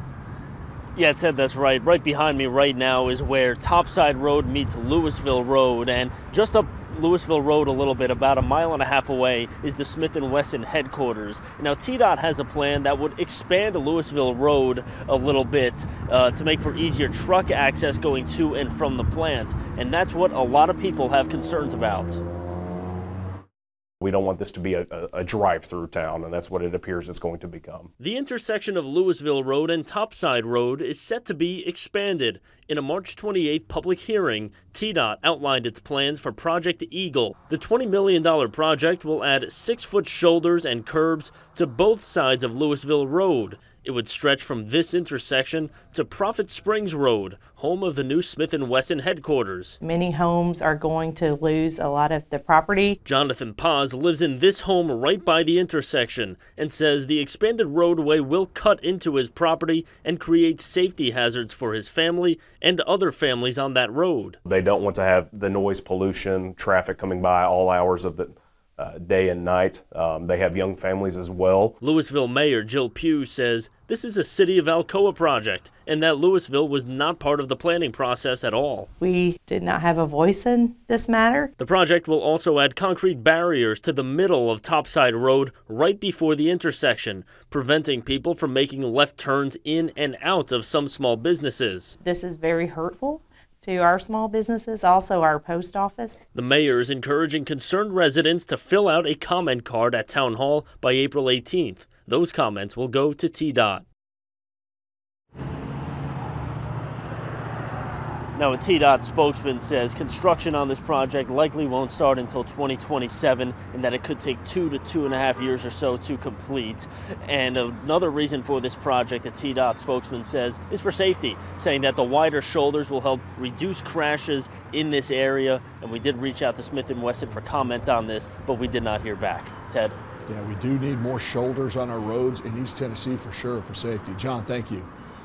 Yeah, Ted, that's right. Right behind me right now is where Topside Road meets Louisville Road, and just up Louisville Road a little bit, about a mile and a half away, is the Smith & Wesson headquarters. Now, TDOT has a plan that would expand Louisville Road a little bit uh, to make for easier truck access going to and from the plant, and that's what a lot of people have concerns about. We don't want this to be a, a, drive through town, and that's what it appears it's going to become. The intersection of Louisville Road and Topside Road is set to be expanded. In a March 28th public hearing, TDOT outlined its plans for Project Eagle. The $20 million project will add six foot shoulders and curbs to both sides of Louisville Road. It would stretch from this intersection to Proffitt Springs Road, home of the new Smith & Wesson headquarters. Many homes are going to lose a lot of the property. Jonathan Paz lives in this home right by the intersection and says the expanded roadway will cut into his property and create safety hazards for his family and other families on that road. They don't want to have the noise pollution, traffic coming by all hours of the uh, day and night. Um, they have young families as well. Louisville Mayor Jill Pugh says this is a City of Alcoa project and that Louisville was not part of the planning process at all. We did not have a voice in this matter. The project will also add concrete barriers to the middle of Topside Road right before the intersection, preventing people from making left turns in and out of some small businesses. This is very hurtful to our small businesses, also our post office. The mayor is encouraging concerned residents to fill out a comment card at Town Hall by April 18th. Those comments will go to TDOT. Now, a TDOT spokesman says construction on this project likely won't start until 2027 and that it could take two to two and a half years or so to complete. And another reason for this project, a TDOT spokesman says, is for safety, saying that the wider shoulders will help reduce crashes in this area. And we did reach out to Smith & Wesson for comment on this, but we did not hear back. Ted? Yeah, we do need more shoulders on our roads in East Tennessee for sure for safety. John, thank you.